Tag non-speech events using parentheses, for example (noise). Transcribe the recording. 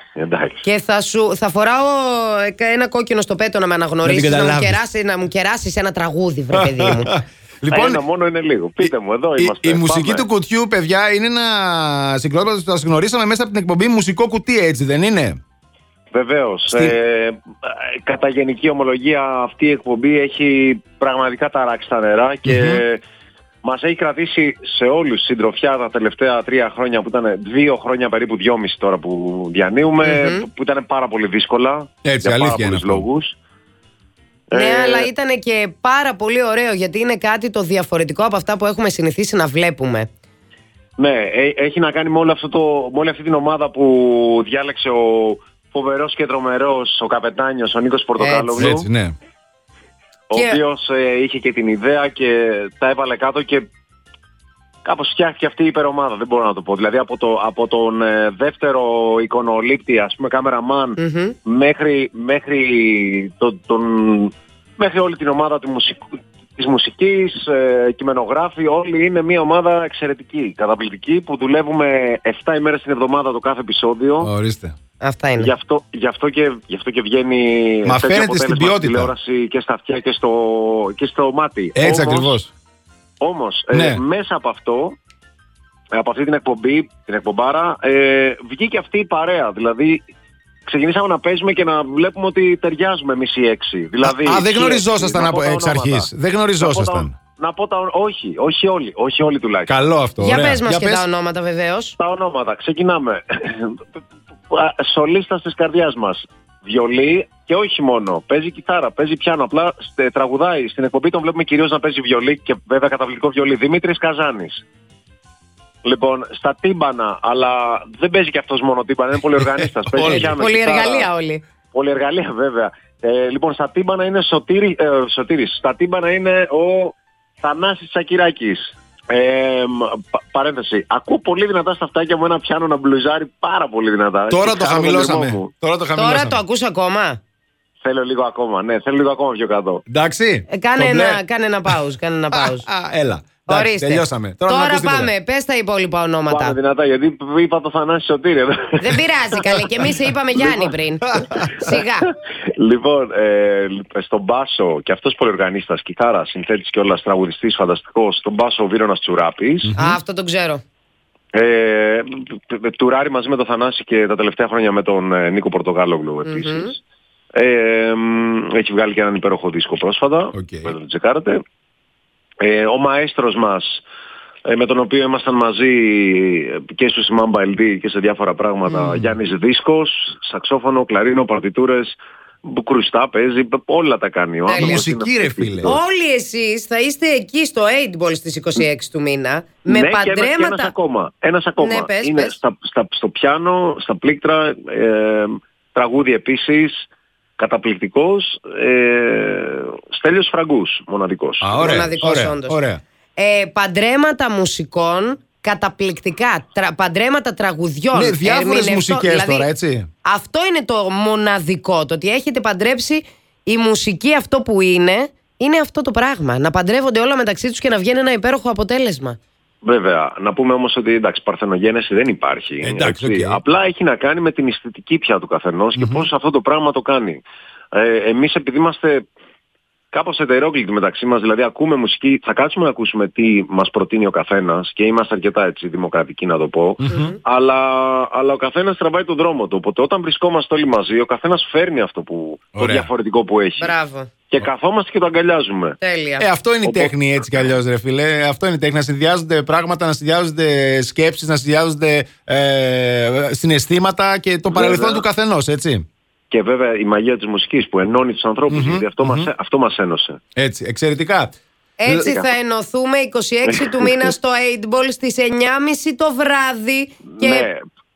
Εντάξει. και θα, σου, θα φοράω ένα κόκκινο στο πέτο να με αναγνωρίσεις, να, μου καταλάβεις. κεράσεις, να μου κεράσεις ένα τραγούδι, βρε παιδί (laughs) μου. λοιπόν, Ένα μόνο είναι ε, λίγο. Πείτε μου, εδώ Λοιπόν, η- είμαστε. Η, μουσική Πάμε. του κουτιού, παιδιά, είναι ένα συγκρότημα που τα γνωρίσαμε μέσα από την εκπομπή Μουσικό Κουτί, έτσι δεν είναι. Βεβαίω. Στη- Ε, κατά γενική ομολογία, αυτή η εκπομπή έχει πραγματικά ταράξει τα νερά και μας έχει κρατήσει σε όλους συντροφιά τα τελευταία τρία χρόνια που ήταν δύο χρόνια περίπου, δυόμιση τώρα που διανύουμε, Μμμ. που- που ήταν πάρα πολύ δύσκολα. Έτσι, για αλήθεια πάρα είναι πολλούς αυτό. λόγους. ναι, Ε, αλλά ήταν και πάρα πολύ ωραίο γιατί είναι κάτι το διαφορετικό από αυτά που έχουμε συνηθίσει να βλέπουμε. Ναι, ε- έχει να κάνει με, όλο αυτό το, με όλη αυτή την ομάδα που διάλεξε ο φοβερός και τρομερός, ο καπετάνιος, ο Νίκος Πορτοκάλογλου. Έτσι, ναι. ο Και- οποίο είχε και την ιδέα και τα έβαλε κάτω και κάπως φτιάχτηκε αυτή η υπερομάδα, δεν μπορώ να το πω. Δηλαδή από, το, από τον ε, δεύτερο εικονολήπτη, ας πούμε, κάμεραμαν, Μμμ. μέχρι, μέχρι, το, τον, μέχρι όλη την ομάδα του μουσικού, της μουσικής, ε, κειμενογράφοι, όλοι είναι μια ομάδα εξαιρετική, καταπληκτική, που δουλεύουμε 7 ημέρες την εβδομάδα το κάθε επεισόδιο. Ορίστε. Αυτά είναι. Γι αυτό, γι, αυτό και, γι' αυτό και βγαίνει Ναι. Μα τέτοιο φαίνεται αποτέλεσμα στην ποιότητα. τηλεόραση και στα αυτιά και στο, και στο μάτι. Έτσι Όμως- ακριβώ. Όμως, Ναι. ε, μέσα από αυτό, ε, από αυτή την εκπομπή, την εκπομπάρα, ε, βγήκε αυτή η παρέα. Δηλαδή, ξεκινήσαμε να παίζουμε και να βλέπουμε ότι ταιριάζουμε εμείς οι έξι. Δηλαδή, Α, δεν ποιοι γνωριζόσασταν έξι, να από- πω τα εξ ονόματα. αρχής. Δεν Να πω γνωριζόσασταν. τα- Να πω τα ο- όχι, όχι όλοι, όχι όλοι τουλάχιστον. Καλό αυτό. Για ωραία. πες μας και πες. τα ονόματα βεβαίως. Τα ονόματα, ξεκινάμε. Α, Σολίστας της καρδιάς μας. Βιολί και όχι μόνο. Παίζει κιθάρα, παίζει πιάνο. Απλά στε- τραγουδάει. Στην εκπομπή τον βλέπουμε κυρίως να παίζει βιολί και βέβαια καταπληκτικό βιολί. Δημήτρης Καζάνης. Λοιπόν, στα τύμπανα, αλλά δεν παίζει και αυτός μόνο τύμπανα, είναι πολυοργανίστας. Όλοι. παίζει πιάνο, Πολυεργαλεία όλοι. Πολυεργαλεία, βέβαια. Ε, λοιπόν, στα τύμπανα είναι Σωτήρι, ε, ο Σωτήρης. Στα τύμπανα είναι ο Θανάσης Τσακυράκης. Ε, μ, πα- παρένθεση. Ακούω πολύ δυνατά στα αυτάκια μου ένα πιάνο να μπλουζάρει πάρα πολύ δυνατά. Τώρα Και το χάνω λαιμό χαμηλώσαμε. μου. Τώρα το Τώρα χαμηλώσαμε. το ακούς ακόμα. Θέλω λίγο ακόμα, ναι, θέλω λίγο ακόμα πιο κάτω. Εντάξει. Ε, κάνε, το μπλε. ένα, κάνε ένα pause, κάνε ένα pause. Α, α, έλα. Εντάξει, Ορίστε. Τελειώσαμε. Τώρα, να Τώρα ακούς τίποτα. πάμε, πες τα υπόλοιπα Πάμε δηλαδή. ονόματα. δυνατά, γιατί είπα το Θανάση Σωτήρη εδώ. Δεν πειράζει (laughs) καλέ, και εμείς σε είπαμε Λοιπόν. Γιάννη πριν. Σιγά. λοιπόν, ε, στον Μπάσο, και αυτός πολυοργανίστας, κιθάρα, συνθέτης και όλα τραγουδιστής, φανταστικός, στον Μπάσο ο Βίρονας Τσουράπης. Α, αυτό το ξέρω. Ε, τ- τ- τουράρει μαζί με τον Θανάση και τα τελευταία χρόνια με τον ε, Νίκο Πορτογάλογλου επίσης. Ε, μ, έχει βγάλει και έναν υπέροχο δίσκο πρόσφατα, Οκ. okay. τον τσεκάρετε. Ε, ο μαέστρος μας, ε, με τον οποίο ήμασταν μαζί ε, και στους Mamba LD και σε διάφορα πράγματα, Γιάννης Δίσκος, σαξόφωνο, κλαρίνο, παρτιτούρες, μπ- κρουστά παίζει, μπ- όλα τα κάνει. Ο Τέλεια. άνθρωπος είναι Ε, Μουσική, ρε, φίλε. εκπληκτικός. Όλοι εσείς θα είστε εκεί στο 8 Ball στις 26 του μήνα με ναι, Και ένας, και ένας παντρέματα. ακόμα. Ένας ακόμα. Ναι, πες, είναι πες. Στα, στα, στο πιάνο, στα πλήκτρα, ε, τραγούδι επίσης, καταπληκτικός, ε, Στέλιος Φραγκούς, μοναδικός. Α, ωραία. Μοναδικός ωραία, όντως. Ωραία. Ε, παντρέματα μουσικών καταπληκτικά. Τρα, παντρέματα τραγουδιών. Ναι, διάφορες ερμηνευτών. μουσικές Δηλαδή, τώρα, έτσι. Αυτό είναι το μοναδικό. Το ότι έχετε παντρέψει η μουσική αυτό που είναι, είναι αυτό το πράγμα. Να παντρεύονται όλα μεταξύ τους και να βγαίνει ένα υπέροχο αποτέλεσμα. Βέβαια, να πούμε όμως ότι εντάξει, παρθενογένεση δεν υπάρχει. Εντάξει, οκ. Απλά έχει να κάνει με την αισθητική πια του καθενος και πώς αυτό το πράγμα το κάνει. Ε, εμείς επειδή είμαστε κάπως ετερόκλητοι μεταξύ μας, δηλαδή ακούμε μουσική, θα κάτσουμε να ακούσουμε τι μας προτείνει ο καθένας και είμαστε αρκετά έτσι δημοκρατικοί να το πω, αλλά, αλλά ο καθένας τραβάει τον δρόμο του, οπότε όταν βρισκόμαστε όλοι μαζί ο καθένας φέρνει αυτό που, το Ωραία. διαφορετικό που έχει Μπράβο. και καθόμαστε και το αγκαλιάζουμε. Τέλεια. Ε, αυτό είναι η Οπότε- τέχνη έτσι κι αλλιώ, ρε φίλε. Αυτό είναι η τέχνη. Να συνδυάζονται πράγματα, να συνδυάζονται σκέψει, να συνδυάζονται ε, συναισθήματα και το παρελθόν Ναι, Βέβαια. του καθενό, έτσι. Και βέβαια η μαγεία της μουσικής που ενώνει τους ανθρωπους Μμμ, γιατί αυτό, μμμ. μας, αυτό μας ένωσε. Έτσι, εξαιρετικά. Έτσι Ε, θα ενωθούμε 26 του μήνα στο 8 Ball στις 9.30 το βράδυ. Και... Ναι,